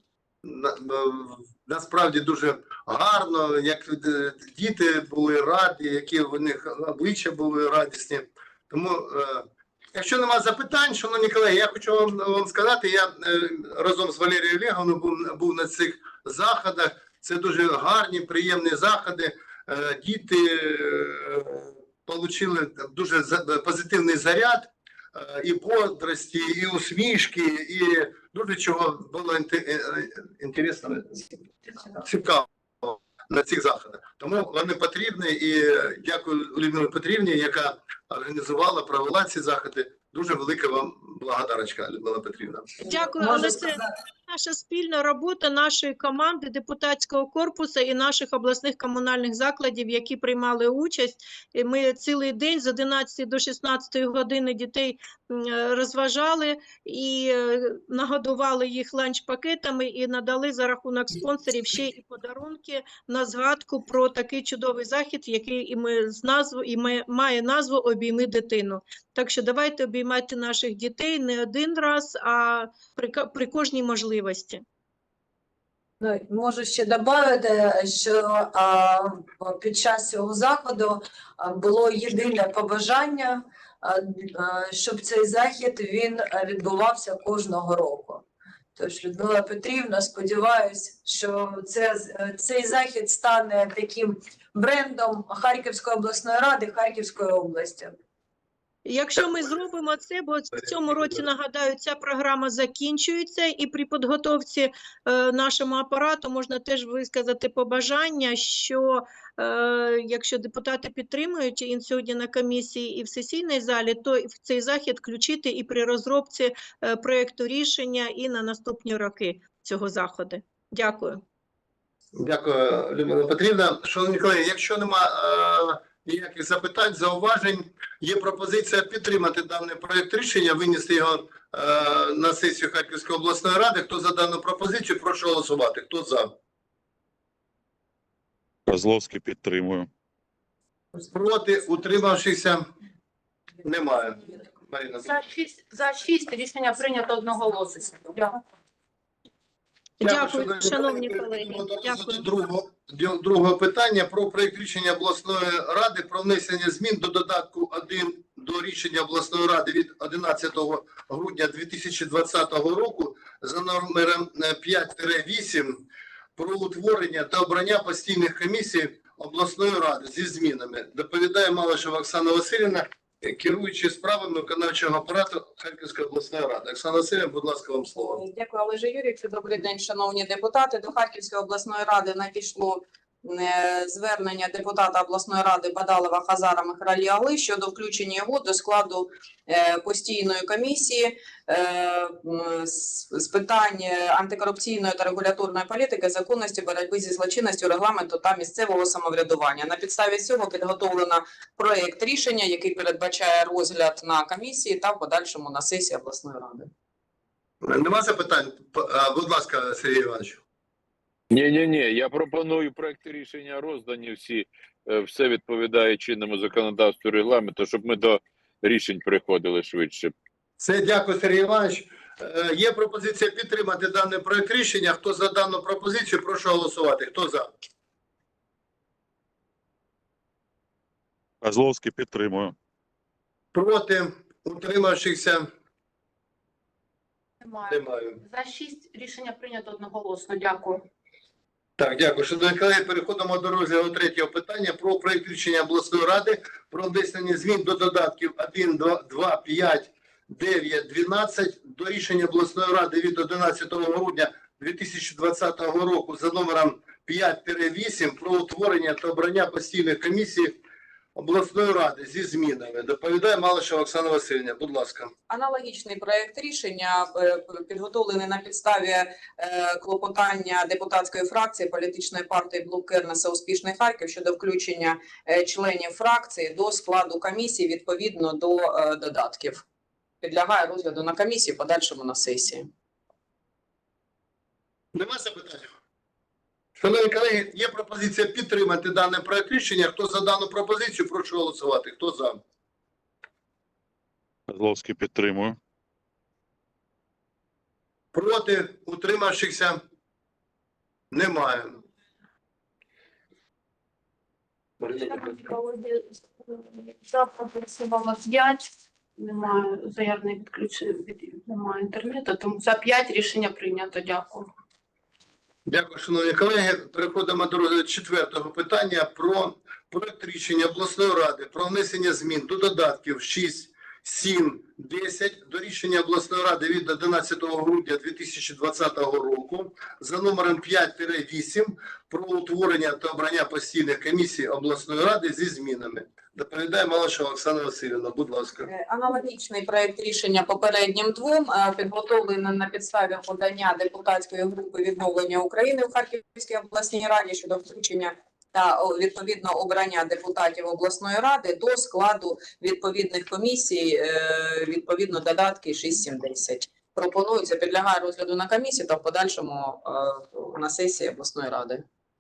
на- на- насправді дуже гарно, як діти були раді, які в них обличчя були радісні. Тому, е, якщо нема запитань, шановні колеги, я хочу вам, вам сказати, я е, разом з Валерією Олеговною був, був на цих заходах. Це дуже гарні, приємні заходи. е, діти отримали дуже позитивний заряд і бодрості, і усмішки, і дуже чого було інте- інтересно, цікаво на цих заходах. Тому вони потрібні і дякую Людмилі Петрівні, яка організувала, провела ці заходи. Дуже велика вам благодарочка, Людмила Петрівна. Дякую, Можу але це сказати, наша спільна робота нашої команди, депутатського корпусу і наших обласних комунальних закладів, які приймали участь. І ми цілий день з 11 до 16 години дітей е, розважали і е, нагодували їх ланч-пакетами і надали за рахунок спонсорів ще і подарунки на згадку про такий чудовий захід, який і ми з назву і ми- має назву Обійми дитину. Так що давайте обіймати наших дітей не один раз, а при, при кожній можливості. Ну, можу ще додати, що а, під час цього заходу було єдине побажання, а, а, щоб цей захід він відбувався кожного року. Тож, Людмила Петрівна, сподіваюсь, що це, цей захід стане таким брендом Харківської обласної ради, Харківської області. Якщо ми зробимо це, бо в цьому році, нагадаю, ця програма закінчується, і при підготовці е, нашому апарату можна теж висказати побажання, що е, якщо депутати підтримують і сьогодні на комісії і в сесійній залі, то в цей захід включити і при розробці е, проекту рішення і на наступні роки цього заходу. Дякую. Дякую, Людмила Петрівна. Шановні колеги, якщо нема е, ніяких запитань, зауважень, є пропозиція підтримати даний проект рішення, винести його е, на сесію Харківської обласної ради. Хто за дану пропозицію, прошу голосувати. Хто за? Козловський підтримую. Проти, утримавшихся? Немає. За шість, за шість рішення прийнято одноголосно. Дякую. Дякую, шановні колеги. Дякую. Другого, другого питання про проект рішення обласної ради про внесення змін до додатку 1 до рішення обласної ради від 11 грудня 2020 року за номером е, 5-8 про утворення та обрання постійних комісій обласної ради зі змінами. Доповідає Малишева Оксана Васильівна, е, керуючи справами виконавчого апарату Харківської обласної ради. Оксана Васильівна, будь ласка, вам слово. Дякую, Олеже Юрійовичу. Добрий день, шановні депутати. До Харківської обласної ради надійшло звернення депутата обласної ради Бадалова Хазара Михралі Али щодо включення його до складу е, постійної комісії е, з питань е, антикорупційної та регуляторної політики, законності, боротьби зі злочинністю, регламенту та місцевого самоврядування. На підставі цього підготовлено проект рішення, який передбачає розгляд на комісії та в подальшому на сесії обласної ради. Нема запитань? Будь ласка, Сергій Іванович. Ні, ні, ні. Я пропоную проекти рішення роздані всі, е, все відповідає чинному законодавству регламенту, щоб ми до рішень приходили швидше. Все, дякую, Сергій Іванович. Е, Є пропозиція підтримати даний проект рішення. Хто за дану пропозицію, прошу голосувати. Хто за? Козловський підтримую. Проти? Утримавшихся? Немає. Немає. За шість рішення прийнято одноголосно. Дякую. Так, дякую. Шановні колеги, переходимо до розгляду третього питання про проєкт рішення обласної ради про внесення змін до додатків 1, 2, 2 5, 9, 12 до рішення обласної ради від 11 грудня 2020 року за номером 5-8 про утворення та обрання постійних комісій обласної ради зі змінами. Доповідає Малишева Оксана Васильівна. Будь ласка. Аналогічний проект рішення е, підготовлений на підставі е, клопотання депутатської фракції політичної партії Блок Кернеса Успішний Харків щодо включення е, членів фракції до складу комісії відповідно до додатків. Підлягає розгляду на комісії, подальшому на сесії. Нема запитань? Шановні колеги, є пропозиція підтримати даний проект рішення. Хто за дану пропозицію, прошу голосувати. Хто за? Козловський підтримую. Проти? Утримавшихся? Немає. За проголосувало 5. Немає заявне відключення, від- немає інтернету, тому за 5 рішення прийнято. Дякую. Дякую, шановні колеги. Переходимо до розгляду четвертого питання про проект рішення обласної ради про внесення змін до додатків 6, 7, 10 до рішення обласної ради від 11 грудня 2020 року за номером 5-8 про утворення та обрання постійних комісій обласної ради зі змінами. Доповідає Малашова Оксана Васильівна. Будь ласка. Е, Аналогічний проект рішення попереднім двом е, підготовлений на підставі подання депутатської групи відновлення України в Харківській обласній раді щодо включення та відповідно обрання депутатів обласної ради до складу відповідних комісій, е, відповідно додатки 6-7-10. Пропонується підлягає розгляду на комісії та в подальшому е, на сесії обласної ради.